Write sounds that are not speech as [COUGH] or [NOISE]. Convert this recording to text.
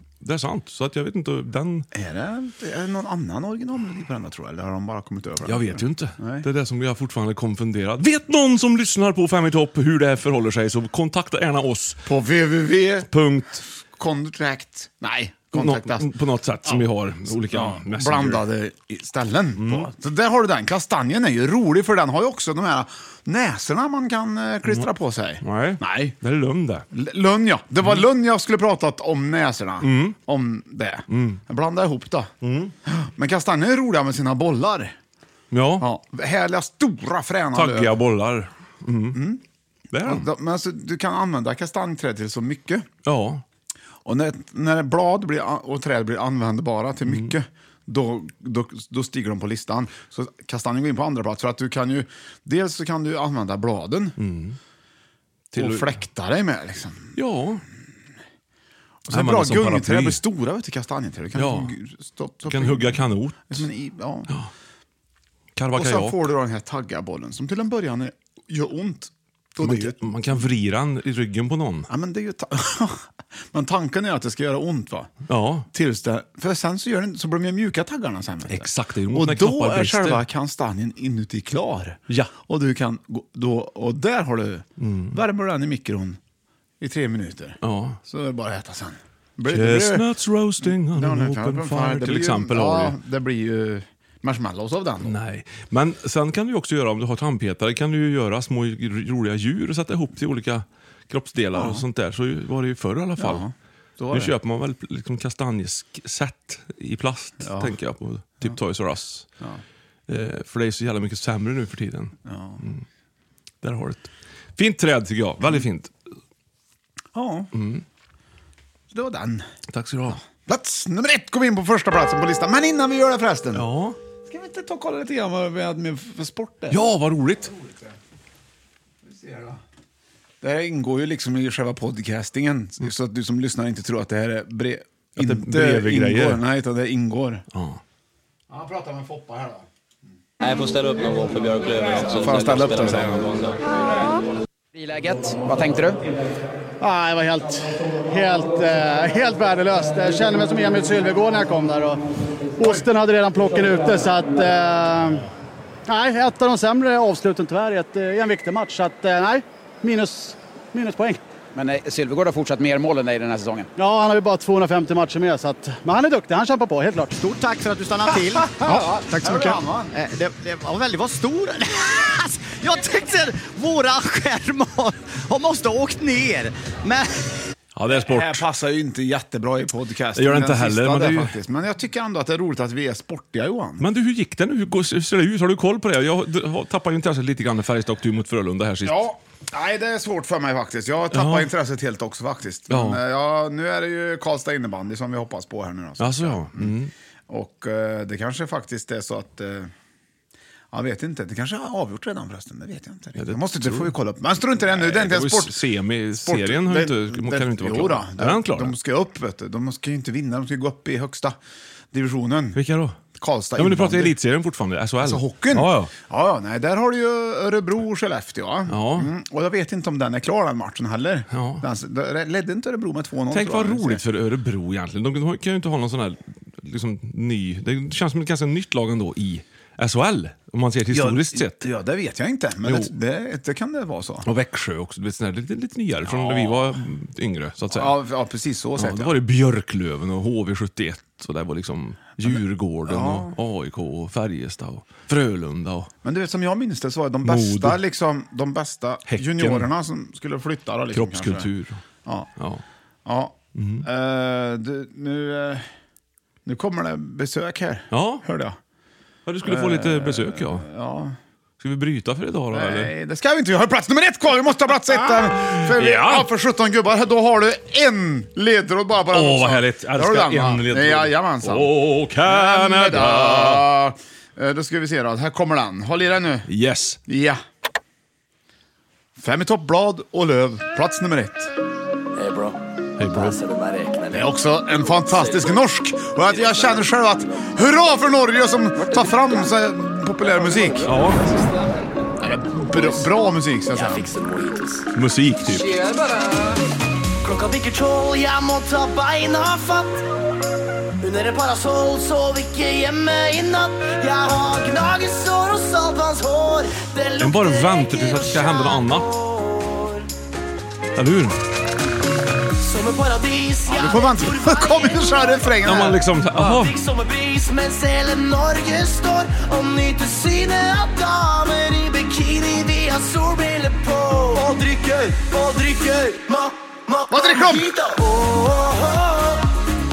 det är sant. Så att jag vet inte, den... Är det, är det någon annan originalmelodi på den här, tror jag? Eller har de bara kommit över den? Jag vet ju inte. Nej. Det är det som jag fortfarande är konfunderad. Vet någon som lyssnar på Fem i topp hur det här förhåller sig så kontakta gärna oss. På www... Punkt. Contract... Nej. kontaktas. Nå- på något sätt som vi har olika messenger. Mm. Blandade i- ställen. På. Så där har du den. Kastanjen är ju rolig för den har ju också de här näsorna man kan eh, klistra Mm. på sig. Nej. Nej. Det är lönn det. L- Lönn ja. Det Mm. var lönn jag skulle pratat om näsorna. Om det. Mm. Jag blandade ihop det. Men kastanjer är roliga med sina bollar. Ja. Härliga, stora, fräna Taggiga löv. bollar. Mm. Det är den. Och de- Men alltså, du kan använda kastanjträd till så mycket. Ja. Och när, när blad blir, a- och träd blir användbara till Mm. mycket, då, då, då stiger de på listan. Så kastanjen går in på andra plats för att du kan ju, dels så kan du använda bladen Mm. Till och att- fläkta dig med. Liksom. Ja. Och sen Använda bra som gungträd paraply. blir stora, vet du, kastanjeträd. Du kan, Ja. liksom gu- stopp, Du stoppa kan in- hugga kanot, liksom en i- ja. karva Och sen kajak. får du då den här taggabollen som till en början är, gör ont. Och det är Man, ju ett kan- man kan vrida den i ryggen på någon. Ja, men, det är ju ta- [LAUGHS] men tanken är att det ska göra ont va? Ja. Tills det, för sen så, gör den, så blir de ju mjuka taggarna sen. vet du. Exakt, det är ju Och när då knoppar är brister. själva kastanjen inuti klar. Ja. Mm. Och, du kan gå, då, och där har du, värmer du den i mikron i tre minuter. Ja. Så är det bara att äta sen. Chestnuts roasting on Ja, an nu kan- open fan, det fire blir till ju- exempel. har Ja, du. det blir ju marshmallows av den. då. Nej. Men sen kan du ju också göra, om du har tandpetare, kan du ju göra små roliga djur och sätta ihop till olika kroppsdelar och sånt där. Så var det ju förr i alla fall. Ja, så var Nu det. köper man väl liksom kastanjeset i plast, Ja. tänker jag på. Typ Toys R Us. Ja. Eh, för det är så jävla mycket sämre nu för tiden. Mm. Där har du ett. Fint träd tycker jag. Väldigt Mm. fint. Ja. Mm. Det var den. Tack så du ha. Plats nummer ett kom in på första platsen på listan. Men innan vi gör det förresten. Ja. Ska vi inte ta och kolla lite grann vad vi hade med för sport där? ja, vad roligt. Det här ingår ju liksom i själva podcastingen, så att du som lyssnar inte tror att det här är bre- Att det inte är bredvid ingår. grejer. Nej, utan det ingår. Ja. Han pratar med Foppa här då. Nej, jag får ställa upp någon gång för Björklöven också. Får han ställa upp då, säger han. Friläget, vad tänkte du? Nej, det var helt, helt, eh, helt värdelöst. Jag kände mig som Emil Sylvegård när jag kom där. Och osten hade redan plocken ute så att... Eh, nej, ett av de sämre avsluten tyvärr i ett, eh, i en viktig match. Så att eh, nej, minus, minuspoäng. Men eh, Sylvegård har fortsatt mer mål än dig den här säsongen. Ja, han har ju bara 250 matcher mer så att... Men han är duktig, han kämpar på helt klart. Stort tack för att du stanna till. Ja, tack så mycket. Eh, Det, det var väldigt vad stor. [LAUGHS] Alltså, Jag tänkte våra skärmar har måste ha åkt ner. Men Ja, det är sport. Det här passar ju inte jättebra i podcast. Det gör det inte heller, men Men, det är ju- faktiskt. men jag tycker ändå att det är roligt att vi är sportiga Johan. Men du, hur gick det nu? Hur går- hur ser det ut? Har du koll på det? Jag d- har- tappade ju intresset lite grann när Färjestad åkte ur mot Frölunda här sist. Ja, nej det är svårt för mig faktiskt. Jag tappar Ja. intresset helt också faktiskt. Men Ja. ja. Ja, nu är det ju Karlstad innebandy som vi hoppas på här nu då. Alltså, ja. Mm. Och eh, det kanske faktiskt är så att... Eh, jag vet inte, det kanske är avgjort redan förresten. Det vet jag inte. riktigt. det jag måste, det tror får vi jag. kolla upp. Men strunt inte det nu, det är inte en var ju sport... semi- sport- serien har ju det- inte- kan ju inte vara jo klar. Då, Är den klar? De ska upp, vet du. De ska ju inte vinna, de ska ju gå upp i högsta divisionen. Vilka då? Karlstad Ja, men du pratar innebandy. elitserien fortfarande, SHL. Alltså hockeyn? Ja, ja. ja, ja, nej, där har du ju Örebro och Skellefteå. va? Ja. Mm, och jag vet inte om den är klar den matchen heller. Ja. Den, det ledde inte Örebro med 2-0? Tänk tror vad jag. roligt för Örebro egentligen. De kan ju inte ha någon sån här liksom, ny... Det känns som ett ganska nytt lag ändå i SHL, om man ser det historiskt ja, sett. Ja, det vet jag inte. Men Jo. det, det, det kan det vara så. Och Växjö också, du vet, sån här, lite, lite nyare från när vi var yngre, så att säga. Ja, ja precis så Ja, sett. då Ja. var det Björklöven och HV71 och det var liksom Djurgården och AIK och Färjestad och Frölunda. Och, Men du vet, som jag minns det så var det de Mod. bästa, liksom, de bästa Häcken. juniorerna som skulle flytta. Då, liksom, Kroppskultur. Mhm. Kanske. Ja. ja. ja. Eh, du, nu, eh, nu kommer det besök här, Ja. hörde jag. ja, du skulle få lite besök ja. Ja. Ska vi bryta för idag då eller? Eh, Nej, det ska vi inte. Vi har plats nummer ett kvar. Vi måste ha plats ett där. För, vi, Ja. ja. för 17 gubbar, då har du en ledtråd bara på den Åh också. vad härligt! Där har du Älskar den, va? en ledtråd. Jajamensan. Åh Canada! Canada. Eh, Då ska vi se då. Här kommer den. Håll i den nu. Yes. Ja. Fem i topp, blad och löv. Plats nummer ett. Hej bro. Alltså, Hej bro. Det är också en fantastisk norsk. Och att jag känner själv att hurra för Norge som tar fram så här populär musik. Ja. Bra, bra musik, ska jag säga. Musik typ. Klokka bikker tolv, jeg må ta beina fatt. Under et parasoll sov ikke hjemme i natt. Jeg har gnagesår og saltvannshår. Det Den bara väntar tills att det ska hända något annat. Eller hur? Så kommer paradis Ja, nu får man inte... [LAUGHS] Kom in och kör refrängen När man här. liksom... Jaha. Fikk sommerbris mens hele Norge står og nyter synet av damer i bikini. Vi har solbriller på og drikker og drikker ma, ma, Hva drikker de? mojito. oh, Åh, åh, åh.